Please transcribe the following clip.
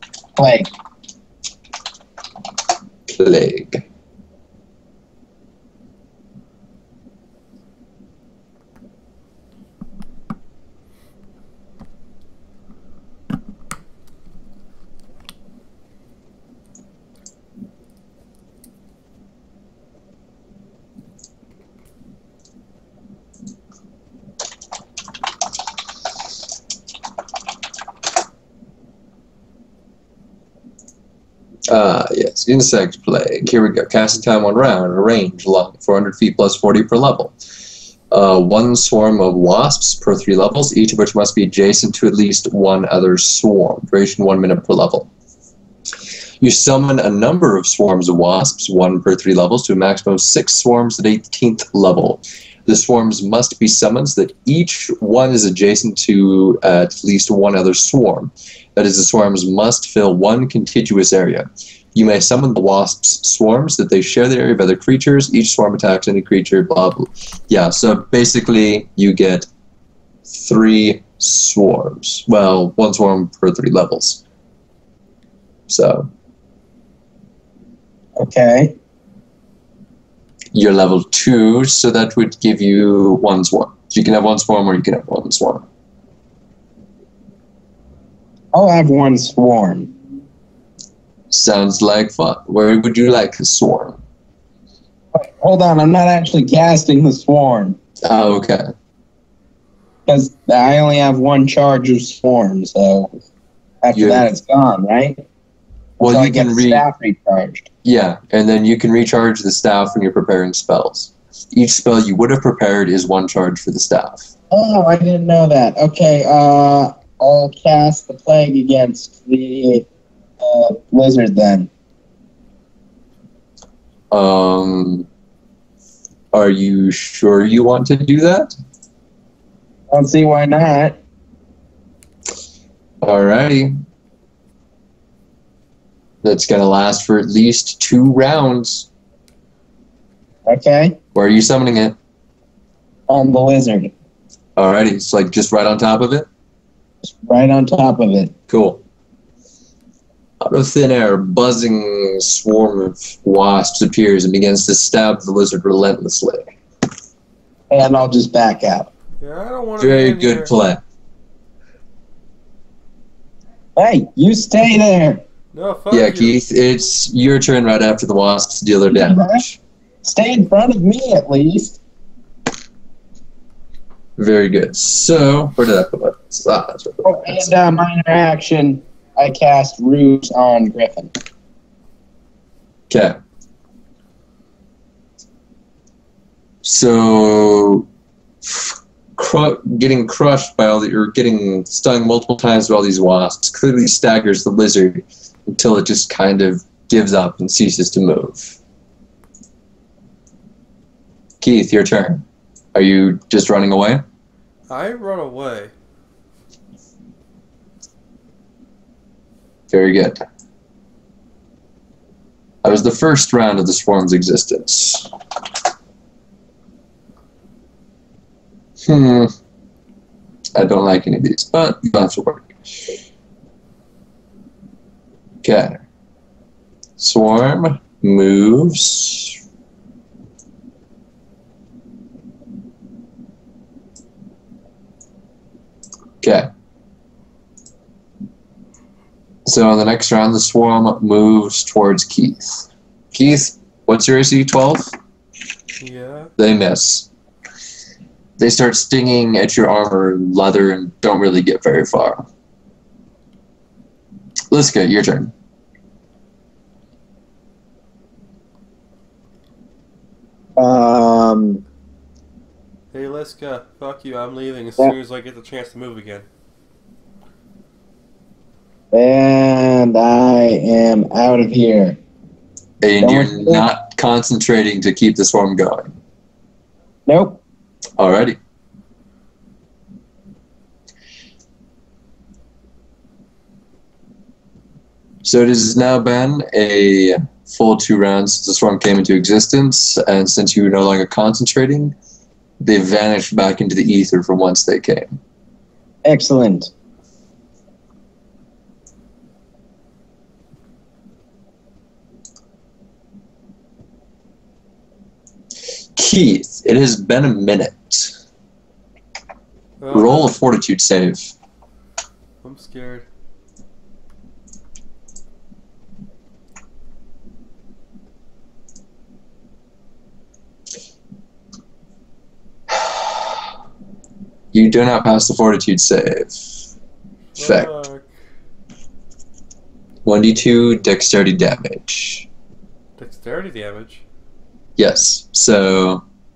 Plague. plague. Ah, yes, insect plague. Here we go. Casting time one round. A range long, 400 feet plus 40 per level. Uh, one swarm of wasps per three levels, each of which must be adjacent to at least one other swarm. Duration one minute per level. You summon a number of swarms of wasps, one per three levels, to a maximum of six swarms at 18th level. The swarms must be summoned so that each one is adjacent to uh, at least one other swarm. That is, the swarms must fill one contiguous area. You may summon the wasps' swarms that they share the area of other creatures. Each swarm attacks any creature, blah, blah. Yeah, so basically, you get three swarms. Well, one swarm per three levels. So, Okay. you're level two, so that would give you one swarm. So you can have one swarm or you can have one swarm. I'll have one swarm. Sounds like fun. Where would you like the swarm? Wait, hold on, I'm not actually casting the swarm. Oh, okay. Because I only have one charge of swarm, so after You- that it's gone, right? Well, so you get can read. staff recharged. Yeah, and then you can recharge the staff when you're preparing spells. Each spell you would have prepared is one charge for the staff. Oh, I didn't know that. Okay, uh, I'll cast the plague against the uh, lizard then. Um, are you sure you want to do that? I don't see why not. Alrighty. That's gonna last for at least two rounds. Okay, Where are you summoning it? on the lizard, Alrighty, it's like just right on top of it. just right on top of it. Cool. Out of thin air, a buzzing swarm of wasps appears and begins to stab the lizard relentlessly. And I'll just back out. Yeah, I don't want to. Very good play. Hey, you stay there. No, fuck Yeah, you. Keith, it's your turn right after the wasps deal their damage. Stay in front of me at least. Very good. So, where did I put my ah, that's where I put Oh, my and uh, minor action. I cast Ruse on Griffin. Okay. So, cru- getting crushed by all the, or getting stung multiple times by all these wasps clearly staggers the lizard until it just kind of gives up and ceases to move. Keith, your turn. Are you just running away? I run away. Very good. That was the first round of the swarm's existence. Hmm. I don't like any of these, but you don't have to worry. Okay. Swarm moves. Okay. So in the next round, the swarm moves towards Keith. Keith, what's your AC? 12? Yeah. They miss. They start stinging at your armor and leather and don't really get very far. Liska, your turn. Um, Hey, Liska, fuck you. I'm leaving as Yeah. soon as I get the chance to move again. And I am out of here. And you're not concentrating to keep the swarm going. Nope. Alrighty. So it has now been a full two rounds since the swarm came into existence, and since you were no longer concentrating, they vanished back into the ether from whence they came. Excellent. Keith, it has been a minute. Oh, Roll a fortitude save. I'm scared. You do not pass the fortitude save. Fuck. 1d2 dexterity damage. Dexterity damage. Yes. So